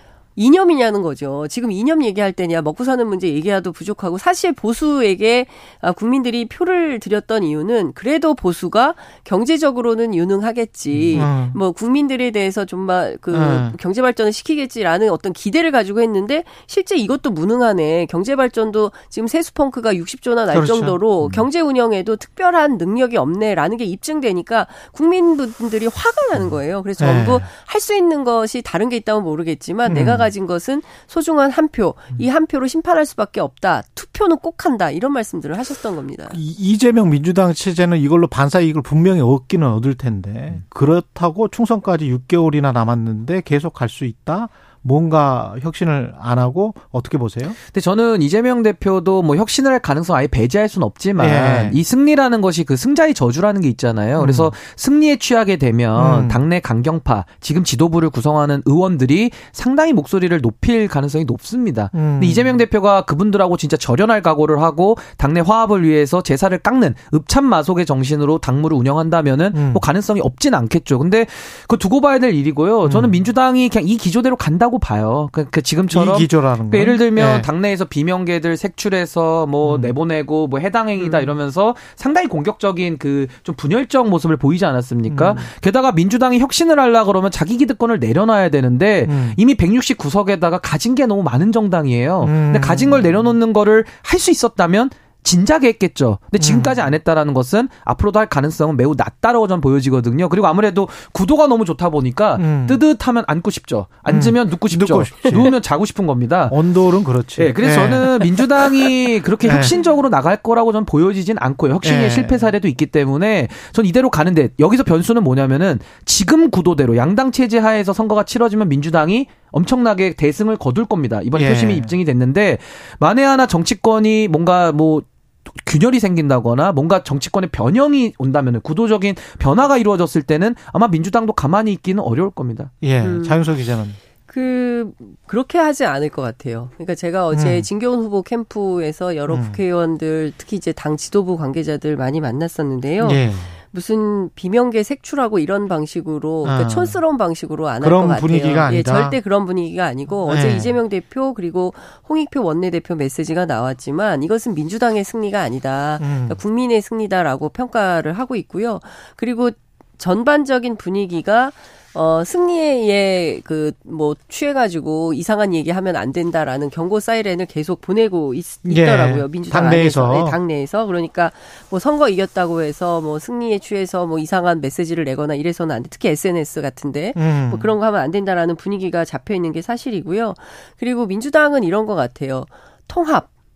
이념이냐는 거죠. 지금 이념 얘기할 때냐, 먹고 사는 문제 얘기해도 부족하고, 사실 보수에게 아, 국민들이 표를 드렸던 이유는 그래도 보수가 경제적으로는 유능하겠지. 음. 뭐 국민들에 대해서 좀만 그 음. 경제 발전을 시키겠지라는 어떤 기대를 가지고 했는데 실제 이것도 무능하네. 경제 발전도 지금 세수 펑크가 60조나 날 그렇죠. 정도로 경제 운영에도 특별한 능력이 없네라는 게 입증되니까 국민분들이 화가 나는 거예요. 그래서 네. 전부 할 수 있는 것이 다른 게 있다면 모르겠지만 음. 내가 가진 것은 소중한 한 표. 이 한 표로 심판할 수밖에 없다. 투표는 꼭 한다. 이런 말씀들을 하셨던 겁니다. 이- 이재명 민주당 체제는 이걸로 반사 이익을 분명히 얻기는 얻을 텐데 그렇다고 충성까지 6개월이나 남았는데 계속 갈 수 있다? 뭔가 혁신을 안 하고 어떻게 보세요? 근데 저는 이재명 대표도 뭐 혁신을 할 가능성 아예 배제할 수는 없지만 예. 이 승리라는 것이 그 승자의 저주라는 게 있잖아요. 그래서 승리에 취하게 되면 음. 당내 강경파 지금 지도부를 구성하는 의원들이 상당히 목소리를 높일 가능성이 높습니다. 음. 근데 이재명 대표가 그분들하고 진짜 절연할 각오를 하고 당내 화합을 위해서 제사를 깎는 읍참마속의 정신으로 당무를 운영한다면은 음. 뭐 가능성이 없진 않겠죠. 근데 그 두고 봐야 될 일이고요. 저는 음. 민주당이 그냥 이 기조대로 간다 고 봐요. 그, 그 지금처럼 이 기조라는 거. 그러니까 예를 들면 예. 당내에서 비명계들 색출해서 뭐 음. 내보내고 뭐 해당 행위다 음. 이러면서 상당히 공격적인 그 좀 분열적 모습을 보이지 않았습니까? 음. 게다가 민주당이 혁신을 하려 그러면 자기 기득권을 내려놔야 되는데 음. 이미 169석에다가 가진 게 너무 많은 정당이에요. 음. 근데 가진 걸 내려놓는 거를 할 수 있었다면 진작에 했겠죠. 근데 지금까지 안 했다라는 것은 앞으로도 할 가능성은 매우 낮다라고 전 보여지거든요. 그리고 아무래도 구도가 너무 좋다 보니까 음. 뜨뜻하면 앉고 싶죠. 앉으면 눕고 싶죠. 눕고. 누우면 자고 싶은 겁니다. 언돌은 그렇지. 예, 그래서 예. 저는 민주당이 그렇게 네. 혁신적으로 나갈 거라고 전 보여지진 않고요. 혁신의 예. 실패 사례도 있기 때문에 전 이대로 가는데 여기서 변수는 뭐냐면은 지금 구도대로 양당 체제 하에서 선거가 치러지면 민주당이 엄청나게 대승을 거둘 겁니다. 이번 예. 표심이 입증이 됐는데 만에 하나 정치권이 뭔가 뭐 균열이 생긴다거나 뭔가 정치권의 변형이 온다면 구도적인 변화가 이루어졌을 때는 아마 민주당도 가만히 있기는 어려울 겁니다. 예, 음. 장윤석 기자는 그 그렇게 하지 않을 것 같아요. 그러니까 제가 어제 음. 진교훈 후보 캠프에서 여러 음. 국회의원들 특히 이제 당 지도부 관계자들 많이 만났었는데요. 예. 무슨 비명계 색출하고 이런 방식으로 그러니까 아. 촌스러운 방식으로 안 할 것 같아요. 분위기가 예, 아니다. 절대 그런 분위기가 아니고 네. 어제 이재명 대표 그리고 홍익표 원내대표 메시지가 나왔지만 이것은 민주당의 승리가 아니다. 음. 그러니까 국민의 승리다라고 평가를 하고 있고요. 그리고 전반적인 분위기가 어 승리에 그뭐 취해가지고 이상한 얘기하면 안 된다라는 경고 사이렌을 계속 보내고 있, 예, 더라고요 민주당 당내에서. 안에서. 네, 당내에서 그러니까 뭐 선거 이겼다고 해서 뭐 승리에 취해서 뭐 이상한 메시지를 내거나 이래서는 안 돼. 특히 SNS 같은데 음. 뭐 그런 거 하면 안 된다라는 분위기가 잡혀 있는 게 사실이고요. 그리고 민주당은 이런 것 같아요. 통합.